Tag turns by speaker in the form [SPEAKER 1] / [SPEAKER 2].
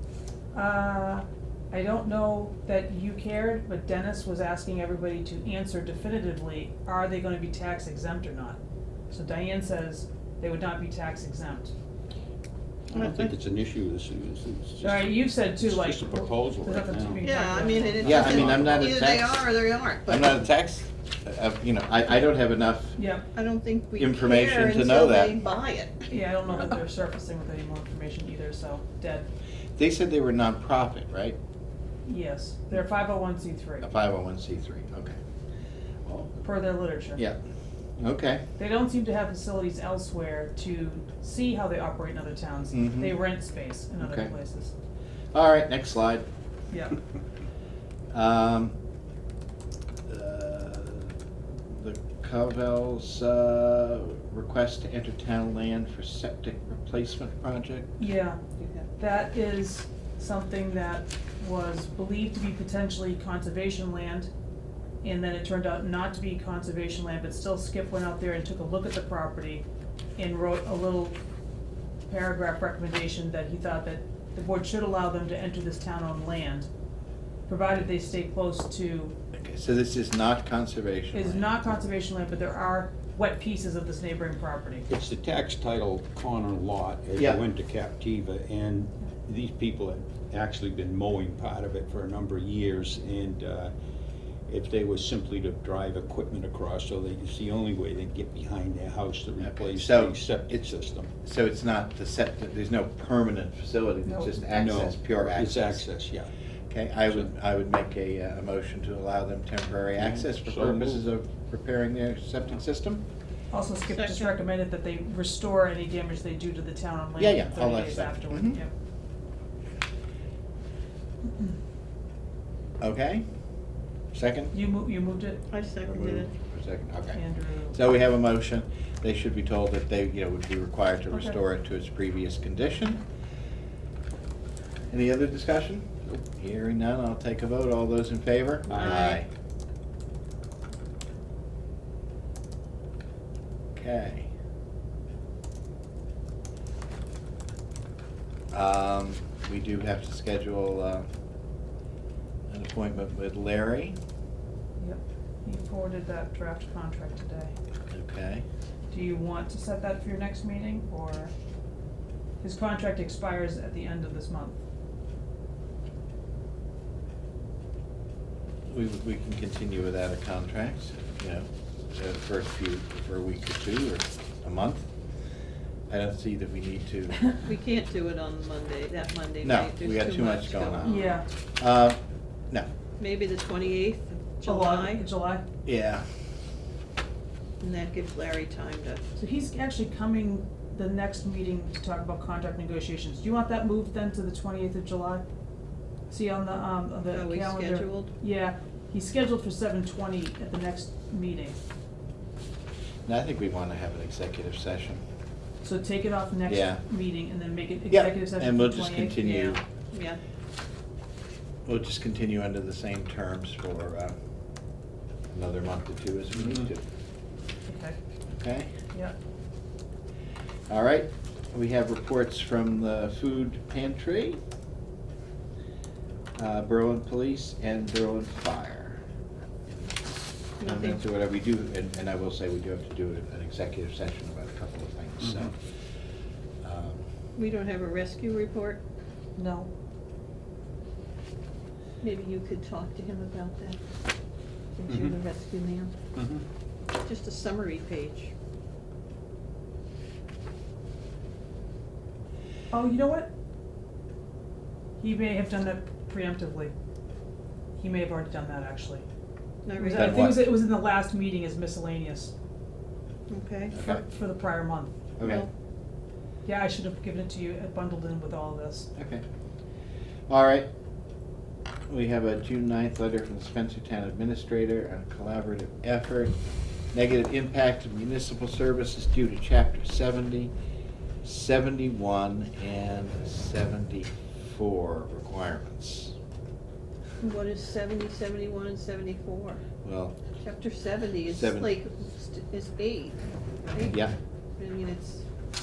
[SPEAKER 1] Uh, I don't know that you cared, but Dennis was asking everybody to answer definitively, are they gonna be tax exempt or not? So Diane says they would not be tax exempt.
[SPEAKER 2] I don't think it's an issue, this is, it's just.
[SPEAKER 1] All right, you've said too, like.
[SPEAKER 2] It's just a proposal
[SPEAKER 1] there's
[SPEAKER 2] right
[SPEAKER 1] nothing to
[SPEAKER 2] now.
[SPEAKER 1] be-
[SPEAKER 3] Yeah, I mean, it it
[SPEAKER 4] Yeah, I mean,
[SPEAKER 3] doesn't,
[SPEAKER 4] I'm not a
[SPEAKER 3] either they
[SPEAKER 4] tax-
[SPEAKER 3] are or they aren't,
[SPEAKER 4] I'm not a
[SPEAKER 3] but
[SPEAKER 4] tax, uh, you know, I, I don't have enough,
[SPEAKER 1] Yeah,
[SPEAKER 3] I don't think we
[SPEAKER 4] information
[SPEAKER 3] care
[SPEAKER 4] to know
[SPEAKER 3] until
[SPEAKER 4] that.
[SPEAKER 3] they buy it.
[SPEAKER 1] yeah, I don't know that they're surfacing with any more information either, so, dead,
[SPEAKER 4] they said they were nonprofit, right?
[SPEAKER 1] yes, they're five oh one C three,
[SPEAKER 4] A five oh one C three, okay. Well,
[SPEAKER 1] per their literature.
[SPEAKER 4] Yeah, okay,
[SPEAKER 1] They don't seem to have facilities elsewhere to see how they operate in other towns,
[SPEAKER 4] Mhm.
[SPEAKER 1] they rent space in other
[SPEAKER 4] Okay.
[SPEAKER 1] places,
[SPEAKER 4] all right, next slide.
[SPEAKER 1] yeah.
[SPEAKER 4] Um, uh, The Covell's uh, request to enter town land for septic replacement project.
[SPEAKER 1] Yeah,
[SPEAKER 3] You have-
[SPEAKER 1] that is something that was believed to be potentially conservation land. And then it turned out not to be conservation land, but still Skip went out there and took a look at the property and wrote a little paragraph recommendation that he thought that the board should allow them to enter this town-owned land, provided they stay close to,
[SPEAKER 4] Okay, so this is not conservation.
[SPEAKER 1] is
[SPEAKER 4] land.
[SPEAKER 1] not conservation land, but there are wet pieces of this neighboring property.
[SPEAKER 2] It's the tax title corner lot as you
[SPEAKER 4] Yeah.
[SPEAKER 2] went to Captiva, and these people had actually been mowing part of it for a number of years, and uh, if they were simply to drive equipment across, so they, it's the only way they'd get behind their house to
[SPEAKER 4] Okay,
[SPEAKER 2] replace
[SPEAKER 4] so
[SPEAKER 2] the septic
[SPEAKER 4] it's-
[SPEAKER 2] system.
[SPEAKER 4] So it's not the septic, there's no permanent facility,
[SPEAKER 1] No.
[SPEAKER 4] it's just
[SPEAKER 2] No,
[SPEAKER 4] access, pure access.
[SPEAKER 2] It's access, yeah.
[SPEAKER 4] Okay, I would, I would make a, uh, a motion to allow them temporary
[SPEAKER 2] Yeah,
[SPEAKER 4] access for
[SPEAKER 2] Mm-hmm. so moved.
[SPEAKER 4] purposes of repairing their septic system?
[SPEAKER 1] Also, Skip just
[SPEAKER 3] Second.
[SPEAKER 1] recommended that they restore any damage they do to the town on
[SPEAKER 4] Yeah, yeah,
[SPEAKER 1] land
[SPEAKER 4] all
[SPEAKER 1] thirty
[SPEAKER 4] that
[SPEAKER 1] days
[SPEAKER 4] stuff.
[SPEAKER 1] afterward,
[SPEAKER 4] Mhm.
[SPEAKER 1] yeah.
[SPEAKER 4] Okay? Second?
[SPEAKER 1] You mo- you moved it,
[SPEAKER 3] I seconded it.
[SPEAKER 4] For second, okay.
[SPEAKER 1] Andrew?
[SPEAKER 4] So we have a motion. They should be told that they, you know, would be required to
[SPEAKER 1] Okay.
[SPEAKER 4] restore it to its previous condition. Any other discussion? Hearing none, I'll take a vote. All those in favor?
[SPEAKER 2] Aye.
[SPEAKER 4] Okay. Um, we do have to schedule, uh, an appointment with Larry,
[SPEAKER 1] Yep, you forwarded that draft contract today.
[SPEAKER 4] okay?
[SPEAKER 1] Do you want to set that for your next meeting, or? His contract expires at the end of this month.
[SPEAKER 4] We, we can continue without a contract, you know, uh, for a few, for a week or two or a month. I don't see that we need to,
[SPEAKER 3] We can't do it on Monday, that Monday
[SPEAKER 4] No,
[SPEAKER 3] night,
[SPEAKER 4] we got
[SPEAKER 3] there's
[SPEAKER 4] too
[SPEAKER 3] too
[SPEAKER 4] much
[SPEAKER 3] much
[SPEAKER 4] going
[SPEAKER 3] going
[SPEAKER 4] on.
[SPEAKER 3] on.
[SPEAKER 1] Yeah.
[SPEAKER 4] uh, no,
[SPEAKER 3] Maybe the twenty-eighth of July,
[SPEAKER 1] July.
[SPEAKER 4] yeah,
[SPEAKER 3] and that gives Larry time to,
[SPEAKER 1] So he's actually coming the next meeting to talk about contract negotiations. Do you want that moved then to the twenty-eighth of July? See on the, um, on the
[SPEAKER 3] are
[SPEAKER 1] calendar.
[SPEAKER 3] we scheduled?
[SPEAKER 1] Yeah, he's scheduled for seven twenty at the next meeting,
[SPEAKER 4] and I think we wanna have an executive session.
[SPEAKER 1] so take it off next
[SPEAKER 4] Yeah.
[SPEAKER 1] meeting and then make it
[SPEAKER 4] Yeah,
[SPEAKER 1] executive session
[SPEAKER 4] And
[SPEAKER 1] for
[SPEAKER 4] we'll just
[SPEAKER 1] 28th.
[SPEAKER 4] continue,
[SPEAKER 3] Yeah, yeah,
[SPEAKER 4] we'll just continue under the same terms for, uh, another month or two as we need to,
[SPEAKER 2] Mhm.
[SPEAKER 1] Okay,
[SPEAKER 4] okay?
[SPEAKER 1] yeah,
[SPEAKER 4] All right, we have reports from the food pantry, uh, Berlin Police, and Berlin Fire.
[SPEAKER 3] Nothing.
[SPEAKER 4] Comments or whatever, we do, and, and I will say, we do have to do an executive session about a couple of things, so. um,
[SPEAKER 3] we don't have a rescue report,
[SPEAKER 1] no,
[SPEAKER 3] maybe you could talk to him about that, since you're the
[SPEAKER 4] Mm-hmm.
[SPEAKER 2] Mhm.
[SPEAKER 3] rescue man,
[SPEAKER 2] Mhm.
[SPEAKER 3] just a summary page.
[SPEAKER 1] oh, you know what? He may have done that preemptively, he may have already done that actually.
[SPEAKER 3] Not
[SPEAKER 1] It was-
[SPEAKER 4] Done
[SPEAKER 1] I
[SPEAKER 3] really,
[SPEAKER 1] think it was,
[SPEAKER 4] what?
[SPEAKER 1] it was in the last meeting as miscellaneous,
[SPEAKER 3] okay,
[SPEAKER 1] for,
[SPEAKER 4] Okay.
[SPEAKER 1] for the prior month.
[SPEAKER 4] Okay,
[SPEAKER 3] Well-
[SPEAKER 1] Yeah, I should have given it to you uh, bundled in with all of this.
[SPEAKER 4] okay. All right, we have a June 9th letter from the Spencer Town Administrator on collaborative effort, negative impact of municipal services due to chapter seventy 71 and 74 requirements.
[SPEAKER 3] what is seventy, seventy-one, and seventy-four?
[SPEAKER 4] Well,
[SPEAKER 3] Chapter seventy is
[SPEAKER 4] Seven.
[SPEAKER 3] like, is eight, right?
[SPEAKER 4] yeah,
[SPEAKER 3] I mean, it's,